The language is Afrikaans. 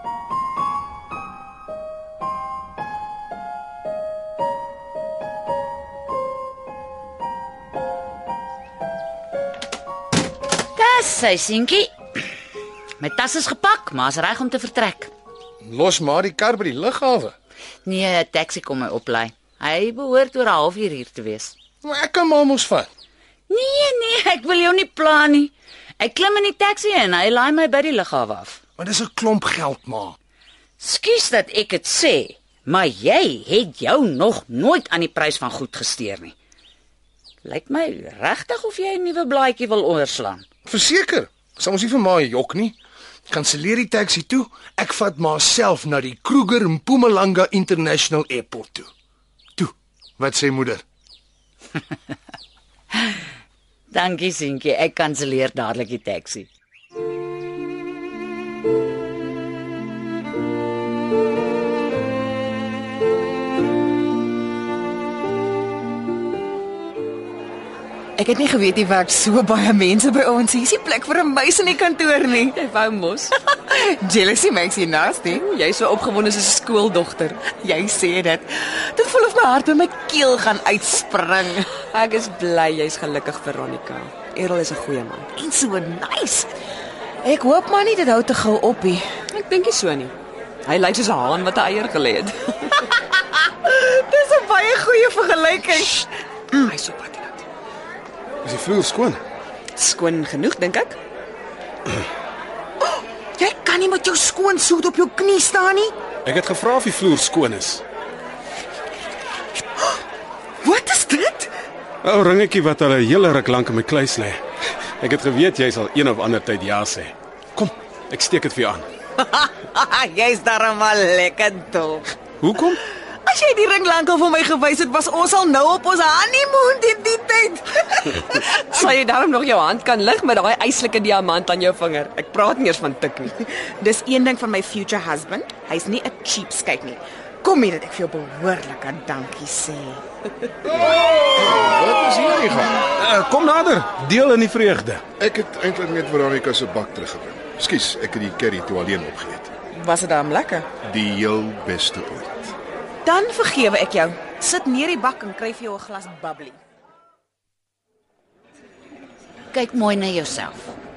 Dis sy seentjie. My tas is gepak, maar is reg om te vertrek. Los maar die kar by die lughawe. Nee, 'n taxi kom my oplei. Hy behoort oor 'n halfuur hier te wees. Maar ek kan maar mos vat. Nee, nee, ek wil jou nie pla nie. Ek klim in die taxi en hy laai my by die lughawe af. Maar dis 'n klomp geld, ma. Skus dat ek dit sê, maar jy het jou nog nooit aan die prys van goed gesteer nie. Lyk my regtig of jy 'n nuwe blaadjie wil oorslaan. Verseker, sal ons nie vir ma jok nie. Kanselleer die taxi toe. Ek vat ma self na die Kruger Mpumalanga International Airport toe. Toe. Wat sê moeder? Dankie seentjie, ek kanselleer dadelik die taxi. Ek het nie geweet jy werk so baie mense by ons. Hier is nie plek vir 'n muis in die kantoor nie. Jy wou mos. Jealousy makes you nasty. Jy's so opgewonde soos 'n skooldogter. Jy sê dit. Dit voel of my hart by my keel gaan uitspring. Ek is bly jy's gelukkig, Veronica. Errol is 'n goeie man. En so nice. Ek hoop maar nie dit hou te gou op nie. Ek dink nie so nie. Hy lyk soos 'n haan wat 'n eier gelê het. Dis 'n baie goeie vergelyking. Hy's so patinat. Is die vloer skoon? Skoon genoeg, dink ek. Jy kan nie met jou skoon soet op jou knie staan nie. Ek het gevra of die vloer skoon is. Wat is dit? 'n ringetjie wat al 'n hele ruk lank in my kluis lê. Ek het geweet jy sal een of ander tyd ja sê. Kom, ek steek dit vir jou aan. Jy's darmal lekker dop. Hoekom? As jy die ring lankal vir my gewys het, was ons al nou op ons honeymoon teen die tyd. Sal jy daarom nog jou hand kan lig met daai eislike diamant aan jou vinger? Ek praat nie eers van tik nie. Dis een ding van my future husband. Hy's nie 'n cheapskate nie. Kom hier dat ek vir jou behoorlik aan dankie sê. Wat is hier nie gaan? Uh, kom nader, deel in die vreugde. Ek het eintlik net Veronica se bak teruggebring. Skus, ek het die curry toe alleen opgeëet. Was dit dan lekker? Die heel beste ooit. Dan vergewe ek jou. Sit neer die bak en kry vir jou 'n glas bubbly. Kyk mooi na jouself.